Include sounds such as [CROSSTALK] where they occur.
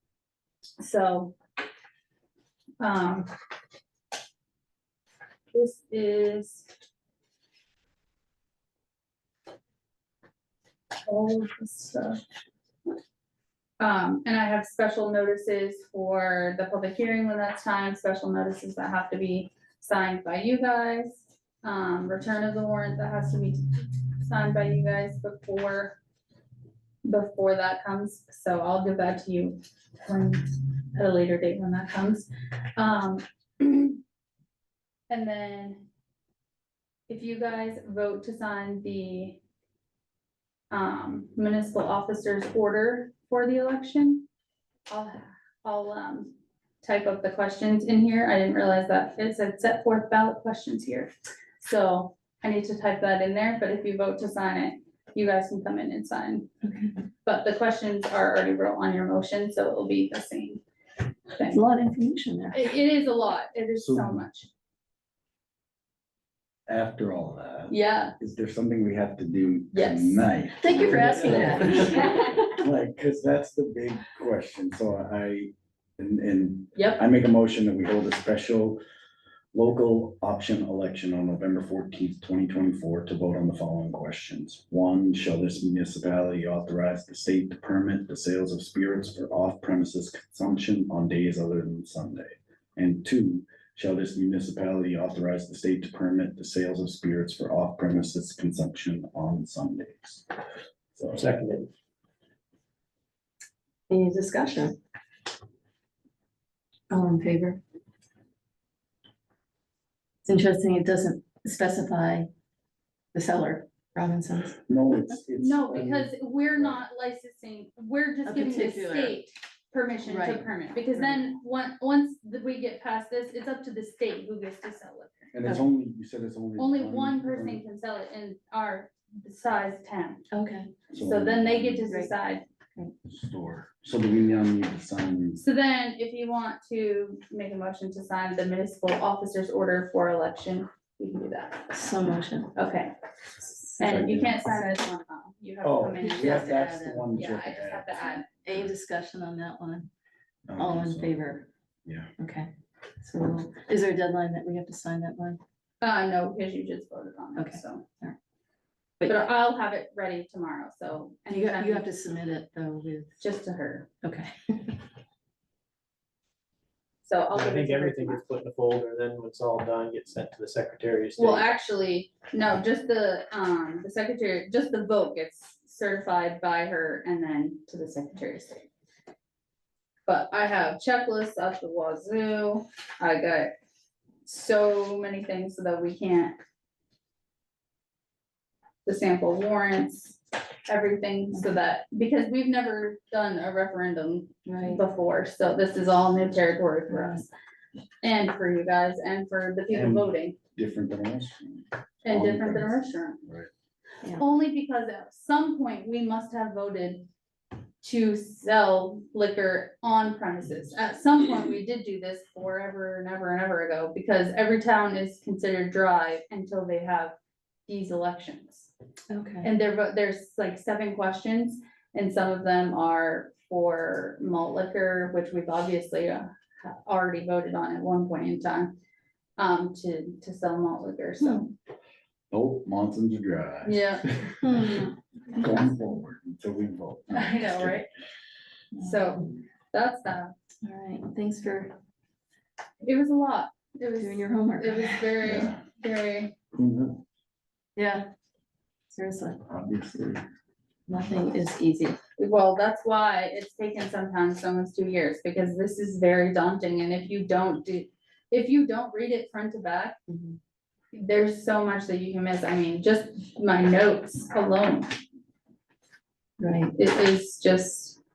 So, um, this is. All of this stuff. Um, and I have special notices for the public hearing when that's time, special notices that have to be signed by you guys. Um, return of the warrant that has to be signed by you guys before. Before that comes, so I'll give that to you when, at a later date when that comes. Um, [CLEARS THROAT] and then if you guys vote to sign the um, municipal officer's order for the election, I'll, I'll, um, type up the questions in here. I didn't realize that it said set forth ballot questions here. So I need to type that in there, but if you vote to sign it, you guys can come in and sign. But the questions are already wrote on your motion, so it'll be the same. It's a lot of information there. It- it is a lot. It is so So- much. after all that, Yeah. [LAUGHS] is there something we have to do Yes. tonight? Thank you for [LAUGHS] asking [LAUGHS] that. Like, cause that's the big question, so I, and, and Yep, I make a motion that we hold a special local option election on November fourteenth, twenty twenty-four to vote on the following questions. One, shall this municipality authorize the state to permit the sales of spirits for off-premises consumption on days other than Sunday? And two, shall this municipality authorize the state to permit the sales of spirits for off-premises consumption on Sundays? So, Seconded. Any discussion? All in favor? It's interesting, it doesn't specify the seller, Robinson's. no, it's, it's. no, because we're not licensing, we're A just giving the particular- state permission to Right. permit, because then, on- once th- we get past this, it's up to the state who gets to sell it. And it's only, you said it's only. Only one person can sell it in our size town, Okay. so then they get to Right. decide. Store, so do we now need to sign, So then, if you want to make a motion to sign the municipal officer's order for election, we can do that, So motion. okay? And you can't sign it on, you have to Oh, come in. and yeah, just- that's the one that you Yeah, have I to just have add. to add, Any discussion on that one? I don't All think in Um, so. favor? Yeah. Okay. So we'll- is there a deadline that we have to sign that one? Uh, no, because you just voted on it, Okay, so. alright. But- But I'll have it ready tomorrow, so. You have, you anytime, have to submit it though with, Just to her, okay. so I'll give I it think to her. everything tomorrow. gets put in a folder, then when it's all done, gets sent to the Secretary of State. Well, actually, no, just the, um, the secretary, just the vote gets certified by her and then to the secretary of state. But I have checklists up the wazoo, I got so many things so that we can't. The sample warrants, everything, so that, because we've never done a referendum Right. before, so this is all new territory for us. And for you guys and for the people And- voting. Different than us. And All the different than a things. restaurant. Right. Yeah. Only because at some point, we must have voted to sell liquor on premises. At some point, we did do this forever and ever and ever ago, because every town is considered dry until they have these elections. Okay. And there, but there's like seven questions, and some of them are for malt liquor, which we've obviously uh, ha- already voted on at one point in time. Um, to, to sell malt liquor, so, Vote Monson's dry. yeah. Hmm. [LAUGHS] Going forward until we vote. No, [LAUGHS] I know, just right? So- That's that. All right, thanks for It was a lot. It was, doing it your homework. was kidding. very, Yeah. very, Who knew? Yeah. Seriously, Obviously, nothing is easy. well, that's why it's taken sometimes almost two years, because this is very daunting, and if you don't do, if you don't read it front to back, Mhm. there's so much that you can miss. I mean, just my notes alone, Right, it is just